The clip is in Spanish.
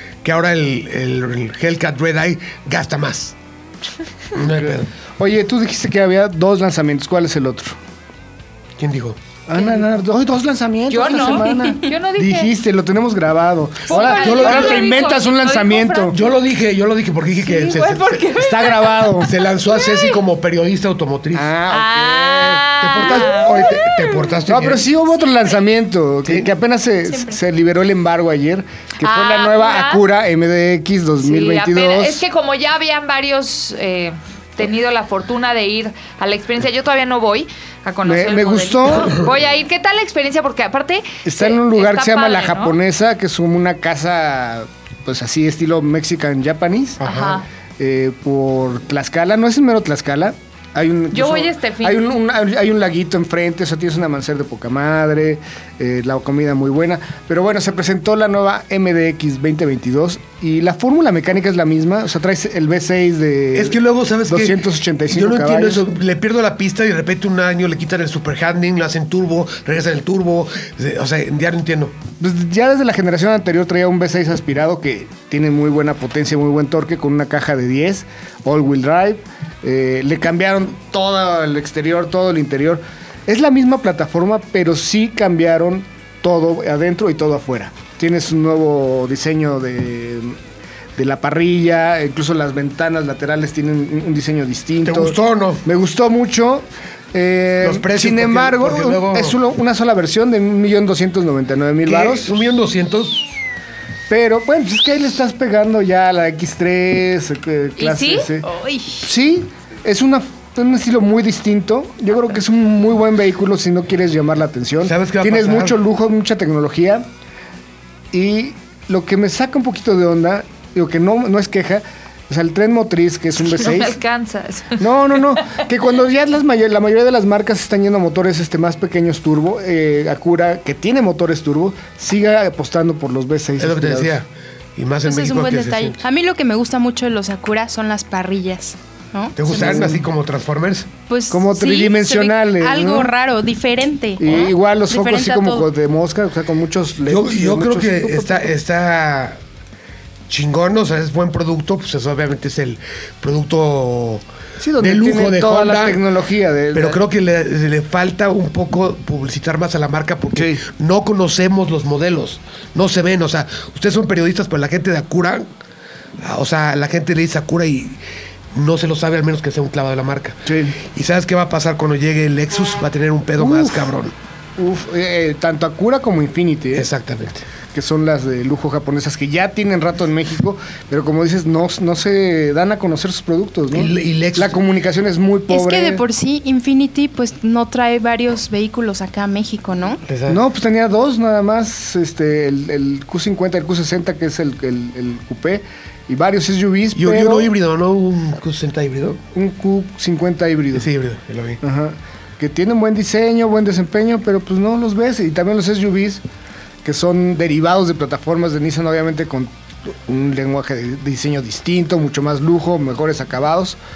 que ahora el, el- el Hellcat Red Eye gasta más. No hay pedo. Oye, tú dijiste que había dos lanzamientos. ¿Cuál es el otro? Ah, ¿Quién dijo? Ana, Ana, dos, dos lanzamientos Yo esta no. semana. Yo no dije. Dijiste, lo tenemos grabado. Ahora, yo lo ahora dije. te Lo inventas dijo, un lo dijo lanzamiento. Fran. Yo lo dije, yo lo dije porque dije que se, güey, se- ¿por qué? Está grabado. se lanzó a Ceci como periodista automotriz. Ah, Te portaste, oye, te, te portaste No, bien. pero sí hubo otro lanzamiento, que, Sí. que apenas se, se liberó el embargo ayer, que fue Ah, la nueva ¿Acura? Acura MDX Sí, 2022. apenas- es que como ya habían varios eh, tenido la fortuna de ir a la experiencia, yo todavía no voy a conocer. Me- el me modelito. gustó. Voy a ir. ¿Qué tal la experiencia? Porque aparte. Está eh, en un lugar que está se llama La padre, ¿no? Japonesa, que es como una casa, pues así, estilo Mexican Japanese, Ajá. eh, por Tlaxcala, no es en mero Tlaxcala. Hay un, Yo voy este fin. Hay un, un- hay un laguito enfrente, o sea, tienes una mancer de poca madre, eh, la comida muy buena. Pero bueno, se presentó la nueva MDX 2022 y la fórmula mecánica es la misma, o sea, traes el V6 de Es que luego, ¿sabes qué? 285 Yo no caballos. entiendo eso. Le pierdo la pista y de repente un año le quitan el super handling, lo hacen turbo, regresan el turbo. O sea, ya no entiendo. Pues ya desde la generación anterior traía un V6 aspirado que tiene muy buena potencia, muy buen torque, con una caja de 10, all-wheel drive. Eh, le cambiaron todo el exterior, todo el interior. Es la misma plataforma, pero sí cambiaron todo adentro y todo afuera. Tienes un nuevo diseño de, de la parrilla, incluso las ventanas laterales tienen un- un diseño distinto. ¿Te gustó o no? Me gustó mucho. Eh, Los precios, sin porque- embargo, porque luego- es solo una sola versión de 1.299.000 varos. Un millón doscientos. Pero bueno, pues es que ahí le estás pegando ya a la X3, eh, ¿Y clase sí? Oh. C. Uy. Sí, es una, un estilo muy distinto. Yo creo que es un muy buen vehículo si no quieres llamar la atención. ¿Sabes qué va a Tienes pasar? mucho lujo, mucha tecnología. Y lo que me saca un poquito de onda, lo que no, no es queja, o sea, el tren motriz, que es un No me V6. alcanzas. No, no, no. Que cuando ya las may- la mayoría de las marcas están yendo a motores este, más pequeños turbo, eh, Acura, que tiene motores turbo, siga apostando por los V6. Es lo que te aspirados. decía. Y más en Ese es México un buen que se detalle. siente. A mí lo que me gusta mucho de los Sakura son las parrillas. ¿no? ¿Te gustan así como Transformers? Pues, Como se ve tridimensionales, Algo ¿no? raro, diferente. Y ¿no? igual los focos Diferente así a como todo. con- de mosca, o sea, con muchos LEDs Yo, y yo creo muchos- que está, está chingón, o sea, es buen producto. Pues eso obviamente es el producto Sí, donde de lujo tiene de toda la Honda. tecnología de- Pero de- creo que le, le falta un poco publicitar más a la marca porque Sí. no conocemos los modelos, no se ven, o sea, ustedes son periodistas, pero la gente de Acura, ah, o sea, la gente le dice Acura y no se lo sabe al menos que sea un clavo de la marca. Sí. Y sabes qué va a pasar cuando llegue el Lexus, va a tener un pedo más Uf. cabrón. Uf, eh, eh, tanto Acura como Infinity. ¿eh? Exactamente. Que que son las de lujo japonesas, que ya tienen rato en México, pero como dices, no, no se dan a conocer sus productos, ¿no? Y le- y le- la comunicación es muy Es pobre. que de por sí Infinity pues no trae varios vehículos acá a México, ¿no? No, pues tenía dos nada más, este, el, el Q50, el Q60, que es el, el, el coupé, y varios SUVs, Y un- y pero uno híbrido, ¿no? Un Q60 híbrido. un Q50 híbrido. Sí, híbrido, ya lo vi. Ajá. Que tienen buen diseño, buen desempeño, pero pues no los ves. Y también los SUVs, que son derivados de plataformas de Nissan, obviamente con un lenguaje de diseño distinto, mucho más lujo, mejores acabados,